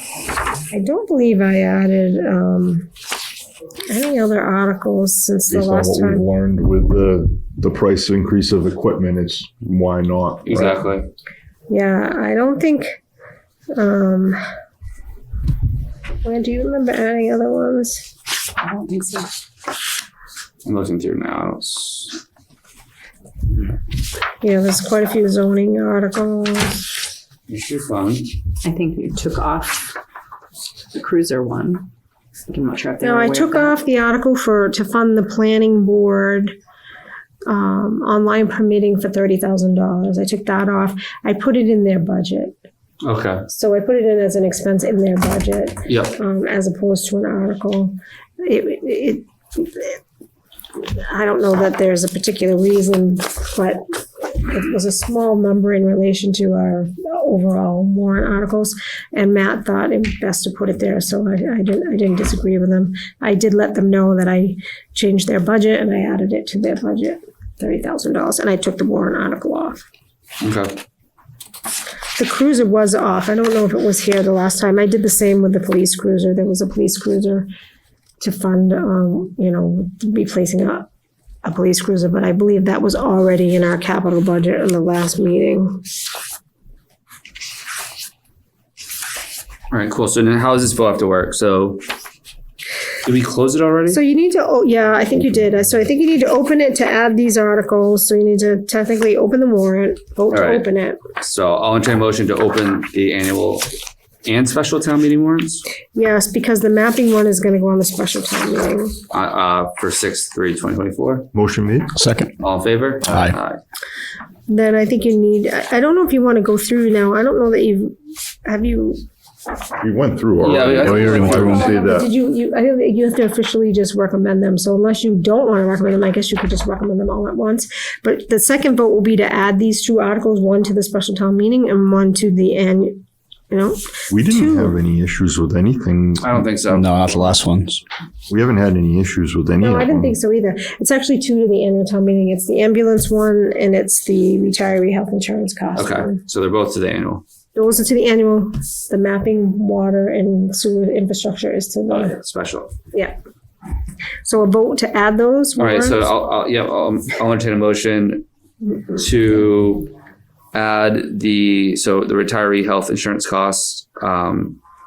I don't believe I added, um, any other articles since the Based on last what we've time. learned with the, the price increase of equipment, it's why not? right? Exactly. Yeah, I don't think, um, Glenn, do you remember any other ones? I don't think so. I'm looking through now. I don't s- Yeah, there's quite a few zoning articles. You should fund. I think you took off the cruiser one. I'm not sure if they No, were I aware took of that. off the article for, to fund the planning board, um, online permitting for thirty thousand dollars. I took that off. I put it in their budget. Okay. So I put it in as an expense in their budget, Yep. um, as opposed to an article. It, it, I don't know that there's a particular reason, but it was a small number in relation to our overall warrant articles. And Matt thought it best to put it there, so I, I didn't, I didn't disagree with him. I did let them know that I changed their budget and I added it to their budget, thirty thousand dollars, and I took the warrant article off. Okay. The cruiser was off. I don't know if it was here the last time. I did the same with the police cruiser. There was a police cruiser to fund, um, you know, replacing a, a police cruiser, but I believe that was already in our capital budget in the last meeting. All right. Cool. So then, how does this bill have to work? So, did we close it already? So you need to, oh, yeah, I think you did. So I think you need to open it to add these articles. So you need to technically open the warrant, vote to All right. open it. So I'll entertain a motion to open the annual and special town meeting warrants Yes, because the mapping one is gonna go on the special town meeting. uh, uh, for 6 3 2024. Motion made? Second. All in favor? Aye. Then I think you need, I, I don't know if you want to go through now. I don't know that you, have you? We went through Yeah, already. I- I- We already went through I would say Did that. you, you, I think you have to officially just recommend them. So unless you don't want to recommend them, I guess you could just recommend them all at once. But the second vote will be to add these two articles, one to the special town meeting and one to the end, you know? We Two. didn't have any issues with anything. I don't think so. No, not the last ones. We haven't had any issues with any No, of them. I didn't think so either. It's actually two to the annual town meeting. It's the ambulance one and it's the retiree health insurance cost. Okay. one. So they're both to the annual. Those are to the annual, the mapping, water and sewer infrastructure is to the, Special. yeah. So a vote to add those. All right, so warrants. I'll, I'll, yeah, I'll, I'll entertain a motion to add the, so the retiree health insurance costs, um,